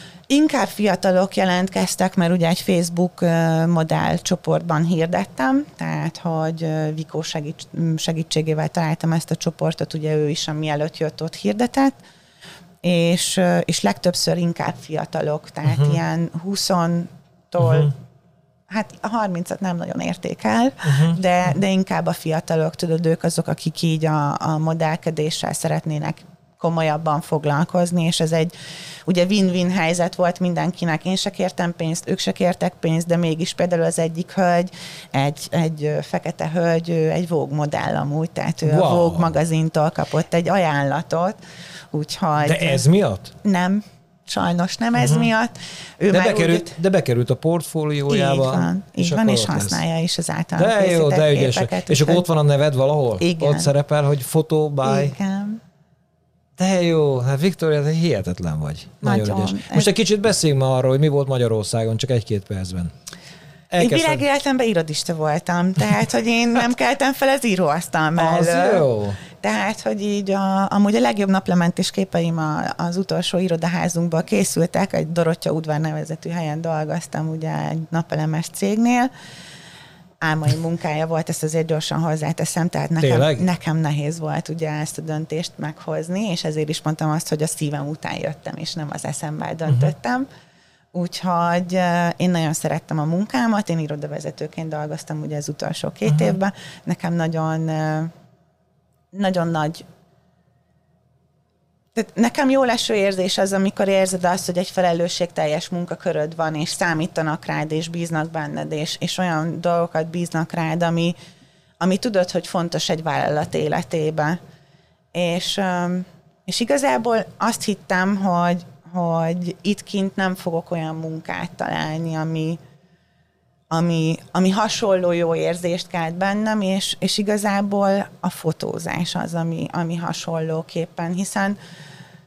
Inkább fiatalok jelentkeztek, mert ugye egy Facebook modell csoportban hirdettem, tehát hogy Vikó segíts, m, segítségével találtam ezt a csoportot, ugye ő is, ami előtt jött, ott hirdetett, és, és legtöbbször inkább fiatalok, tehát uh-huh. ilyen 20-tól uh-huh. Hát a 30-at nem nagyon értékel, uh-huh. de, de inkább a fiatalok, tudod, ők azok, akik így a, a modellkedéssel szeretnének komolyabban foglalkozni, és ez egy ugye win-win helyzet volt mindenkinek. Én se kértem pénzt, ők se kértek pénzt, de mégis például az egyik hölgy, egy, egy fekete hölgy, ő egy Vogue modell amúgy, tehát ő. Wow. a Vogue magazintól kapott egy ajánlatot, úgyhogy... de ez miatt? Nem, sajnos nem ez miatt. Ő De már bekerült, úgy, de bekerült a portfóliójába. így van, így van, és ott lesz. használja is az általán De jó, de ügyes. képeket, És akkor ott van a neved valahol? Igen. Ott szerepel, hogy fotó by. Igen. Te jó, hát Viktória, te hihetetlen vagy. Nagyon, Nagyon. ügyes. Most egy kicsit beszéljünk ma arról, hogy mi volt Magyarországon, csak egy-két percben. Én Elkezdted- világéletemben irodista voltam, tehát, hogy én nem keltem fel az íróasztal Az mellől. jó. Tehát, hogy így a, amúgy a legjobb naplementés képeim a, az utolsó irodaházunkból készültek, egy Dorottya udvar nevezetű helyen dolgoztam ugye egy napelemes cégnél, álmai munkája volt, ezt azért gyorsan hozzáteszem, tehát nekem, Tényleg? nekem nehéz volt ugye ezt a döntést meghozni, és ezért is mondtam azt, hogy a szívem után jöttem, és nem az eszemmel döntöttem. Úgyhogy én nagyon szerettem a munkámat, én irodavezetőként dolgoztam ugye az utolsó két uh-huh. évben, nekem nagyon nagyon nagy tehát nekem jó leső érzés az, amikor érzed azt, hogy egy felelősségteljes munkaköröd van, és számítanak rád, és bíznak benned, és, és olyan dolgokat bíznak rád, ami, ami tudod, hogy fontos egy vállalat életébe. És, és igazából azt hittem, hogy, hogy itt kint nem fogok olyan munkát találni, ami, ami, ami hasonló jó érzést kelt bennem, és, és igazából a fotózás az, ami, ami hasonlóképpen, hiszen